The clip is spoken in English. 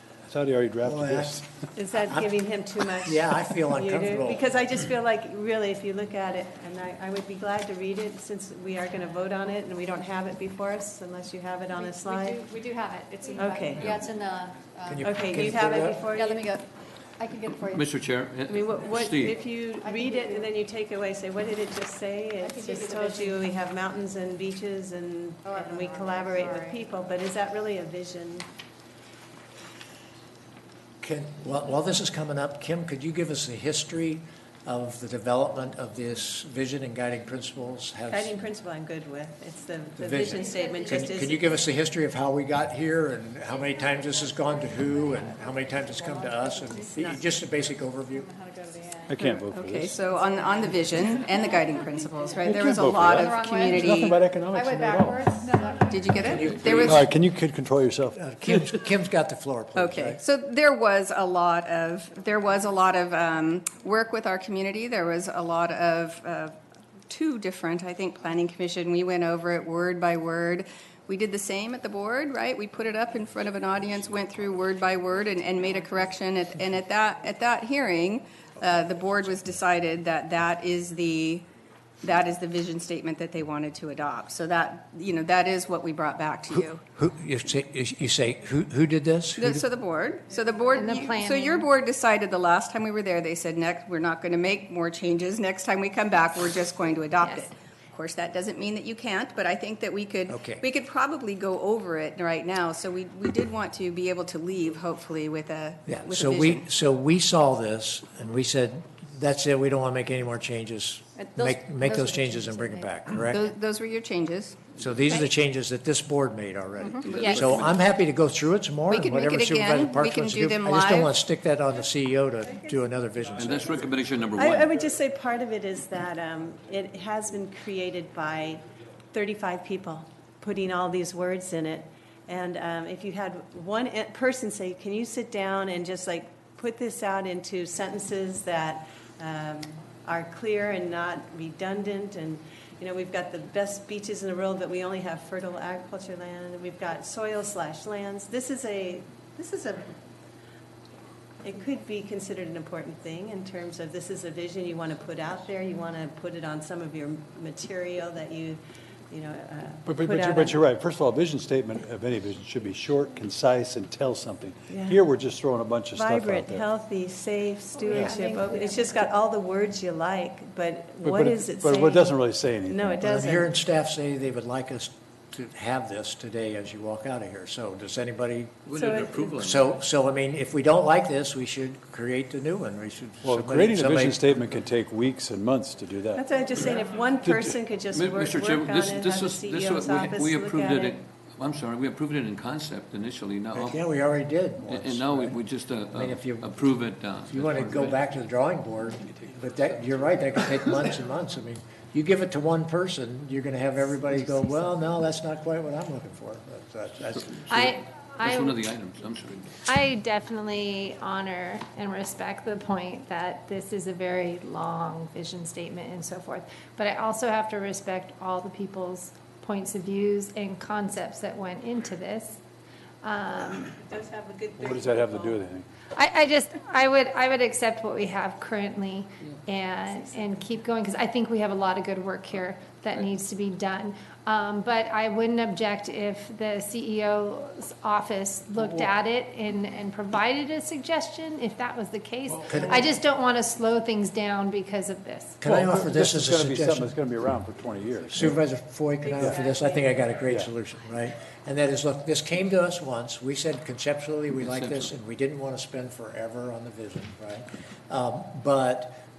I thought he already drafted Well, this. that's- Is that giving him too much? Yeah, I feel You do? uncomfortable. Because I just feel like, really, if you look at it, and I, I would be glad to read it since we are going to vote on it and we don't have it before us unless you have it on We- a we slide. do- We do have it, it's in the. Okay. Yeah, it's in the, uh, Can you- can Okay, you put have up? it before yeah, let you? me go, I can get it for you. Mr. Chair, I mean, what, eh, what, if Steve, you I read can it give and then you take away, say, what did it just say? can It give you just the told vision. you we have mountains and beaches and, Oh, I don't and we know. collaborate with Sorry. people, but is that really a vision? Can, while, while this is coming up, Kim, could you give us the history of the development of this vision and guiding principles? Has- Guiding principle I'm good with, it's the, the vision. vision statement Can, just can you is, give us the history of how we got here and how many times this has gone to who and how many times it's come to us? And just a basic overview. How to go to the end. I can't vote for Okay, this. so on, on the vision and the guiding principles, right, there can't was a vote for lot that. of There's nothing community, about I economics in went it at all. backwards, no, did you get it? There All was, right, can you, kid, control yourself? Uh, Kim's, Kim's got the floor, please. Okay, right? so there was a lot of, there was a lot of um, work with our community. There was a lot of, uh, two different, I think, planning commission, we went over it word by word. We did the same at the board, right? We put it up in front of an audience, went through word by word and, and made a correction. At- And at that, at that hearing, uh, the board was decided that that is the, that is the vision statement that they wanted to adopt. So that, you know, that is what we brought back to you. Who, you say, you say, who, who did this? Who The- did- So the board, so the board, And the you- so your planning. board decided the last time we were there, they said, next, we're not going to make more changes. Next time we come back, we're just going to adopt it. Yes. Of course, that doesn't mean that you can't, but I think that we could, Okay. we could probably go over it right now. So we, we did want to be able to leave hopefully with a, Yeah, with a so we, vision. so we saw this, and we said, that's it, we don't want to make any more changes. And those- Make, make those are those the changes changes and that bring it they- back, correct? Those, those were your changes. So these are the changes that this board made already. Yes. So I'm happy to go through it some more, Mm-hmm. We and can make whatever it again. Supervisor We Parks can wants do to do. them I just don't live. want to stick that on the CEO to do another vision and statement. that's recommendation number I, I one. would just say part of it is that, um, it has been created by thirty-five people, putting all these words in it. And, um, if you had one e- person say, can you sit down and just like put this out into sentences that, um, are clear and not redundant and, you know, we've got the best beaches in the world, but we only have fertile agriculture land, we've got soil slash lands. This is a, this is a it could be considered an important thing in terms of this is a vision you want to put out there, you want to put it on some of your material that you, you know, uh, But, but, put but out you're, on- but you're right. First of all, vision statement of any vision should be short, concise, and tell something. Yeah. Here, we're just throwing a bunch of stuff out there. Vibrant, healthy, safe, stewardship, think open- it's just got all the words you like, but But- what but is it saying? But it doesn't really say anything. No, it But I'm hearing doesn't. staff say they would like us to have this today as you walk out of here, so does anybody? We So need an it- approval. on So, so I mean, if we don't like this, we should create the new one, we should. Well, somebody- creating a somebody- vision statement can take weeks and months to do that. That's what I'm just saying, if one person could just Mi- work work Mr. on Chair, it, this, have the this was, this CEO's was, we- office we look approved at it, it. in- I'm sorry, we approved it in concept initially, now, Yeah, we already did once. and now we- right? we just uh, I mean, if you- approve it. uh, If you want to go back to the drawing board, but that, you're right, that could take months and months. I mean, you give it to one person, you're going to have everybody go, well, no, that's not quite what I'm looking for. But that's- that's- I, That's one of I, the items, I'm sorry. I definitely honor and respect the point that this is a very long vision statement and so forth. But I also have to respect all the people's points of views and concepts that went into this. It does have a good What does that have to do with anything? I, I just, I would, I would accept what we have currently and, and keep going, because I think we have a lot of good work here that needs to be done. Um, but I wouldn't object if the CEO's office looked at it and, and provided a suggestion, if that was the case. I just don't want to slow things down because of this. Can I Well, offer this as is a gonna be something suggestion? That's going to be around for 20 years. Supervisor Foy, can I offer this? I think I got a great solution, right? And that is, look, this came to us once, we said conceptually, we like this, and we didn't want to spend forever on the vision, right? Um, But